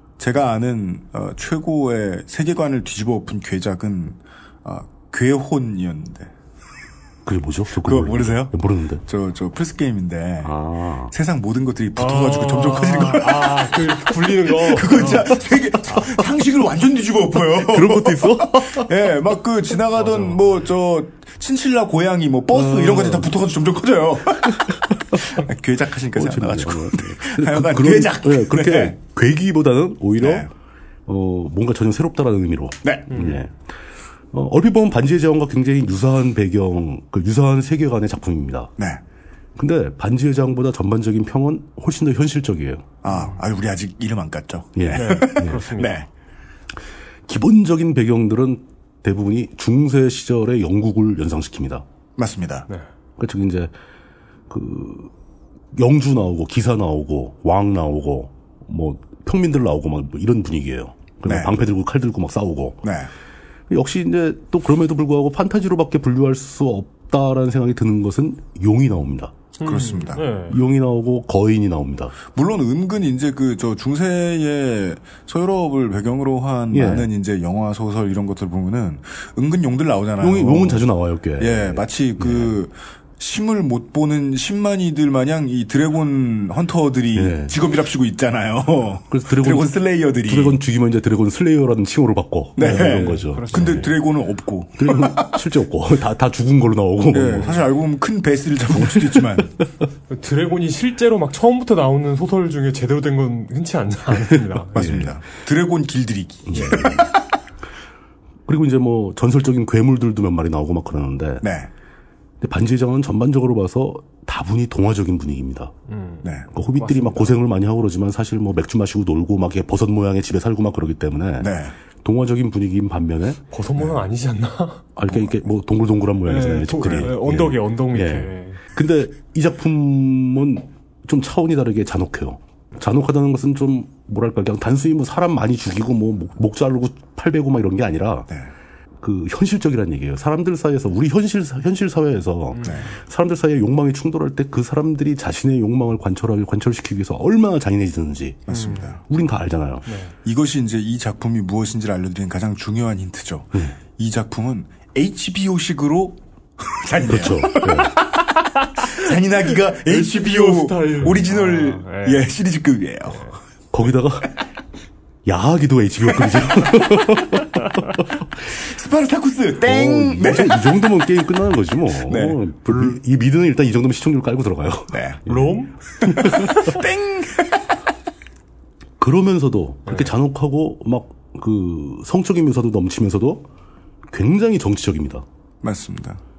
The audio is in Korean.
제가 아는 어, 최고의 세계관을 뒤집어 엎은 괴작은 어, 괴혼이었는데. 그게 뭐죠? 저 그거 모르세요? 모르는데. 아. 저, 저 플스게임인데. 세상 모든 것들이 붙어가지고 아. 점점 커지는 거. 아, 그 굴리는 거. 그거 진짜 세계, 상식을 완전 뒤집어 엎어요. 그런 것도 있어? 예, 막 그 지나가던 뭐, 저, 친칠라 고양이 뭐 음. 버스 이런 것들이 다 붙어가지고 점점 커져요. 아, 괴작하시니까 잘 나가지고. 하여간 그런- 괴작. 네, 그렇게 네. 괴기보다는 오히려 어, 뭔가 전혀 새롭다라는 의미로. 네. 예. 어, 얼핏 보면 반지의 제왕과 굉장히 유사한 배경, 그 유사한 세계관의 작품입니다. 네. 근데 반지의 제왕보다 전반적인 평은 훨씬 더 현실적이에요. 아, 아, 우리 네, 아직 이름 안 깠죠? 예. 네. 기본적인 배경들은 대부분이 중세 시절의 영국을 연상시킵니다. 맞습니다. 그러니까 즉 이제 그 영주 나오고 기사 나오고 왕 나오고 뭐 평민들 나오고 막뭐 이런 분위기예요. 그리고 네. 방패 들고 칼 들고 막 싸우고. 네. 역시 이제 또 그럼에도 불구하고 판타지로밖에 분류할 수 없다라는 생각이 드는 것은 용이 나옵니다. 네, 음, 그렇습니다. 네. 용이 나오고 거인이 나옵니다. 물론 은근 이제 그 저 중세의 서유럽을 배경으로 한 예. 많은 이제 영화 소설 이런 것들 보면은 은근 용들 나오잖아요. 용이 용은 자주 나와요, 꽤. 예, 마치 그 심을 못 보는 심만이들 마냥 이 드래곤 헌터들이 예. 직업이랍시고 있잖아요. 그래서 드래곤, 드래곤- 슬레이어들이 드래곤 죽이면 이제 드래곤 슬레이어라는 칭호를 받고 뭐 네. 이런 거죠. 예. 근데 드래곤은 없고 드래곤 실제 없고 다 다 죽은 걸로 나오고. 뭐 예, 사실 알고 보면 큰 베스를 잡아올 수도 있지만 네. 드래곤이 실제로 막 처음부터 나오는 소설 중에 제대로 된 건 흔치 않, 않습니다. 음. 맞습니다. 드래곤 길들이기. 그리고 이제 뭐 전설적인 괴물들도 몇 마리 나오고 막 그러는데. 네. 근데 반지의장은 전반적으로 봐서 다분히 동화적인 분위기입니다. 네. 그러니까 호빗들이 막 고생을 많이 하고 그러지만 사실 뭐 맥주 마시고 놀고 막 이렇게 버섯 모양의 집에 살고 막 그러기 때문에 네. 동화적인 분위기인 반면에 버섯 모양 아니지 않나? 아, 이렇게 이렇게 뭐 동글동글한 모양이잖아요 네, 동- 집들이 예. 네, 언덕에, 언덕 밑에. 네. 근데 이 작품은 좀 차원이 다르게 잔혹해요. 잔혹하다는 것은 좀 뭐랄까 그냥 단순히 뭐 사람 많이 죽이고 뭐 목 자르고 팔 베고 막 이런 게 아니라 네. 그 현실적이란 얘기예요. 사람들 사이에서 우리 현실 사- 현실 사회에서 음, 네. 사람들 사이에 욕망이 충돌할 때 그 사람들이 자신의 욕망을 관철하기 관철시키기 위해서 얼마나 잔인해지는지 맞습니다. 음. 네. 우린 다 알잖아요. 이것이 이제 이 작품이 무엇인지를 알려드린 가장 중요한 힌트죠. 네. 이 작품은 HBO식으로 잔인해요. 네. 그렇죠. 잔인하기가 HBO 네. 스타일. 오리지널 아, 예. 예, 시리즈급이에요. 거기다가 야하기도 그 HBO급이죠. 스파르타쿠스 땡. 어, 이거 이 정도면 게임 끝나는 거지 뭐. 네. 어, 이 미드는 일단 이 정도면 시청률 깔고 들어가요. 예. 네. 롬? 그러면서도 네. 그렇게 잔혹하고 막 그 성적인 묘사도 넘치면서도 굉장히 정치적입니다. 맞습니다.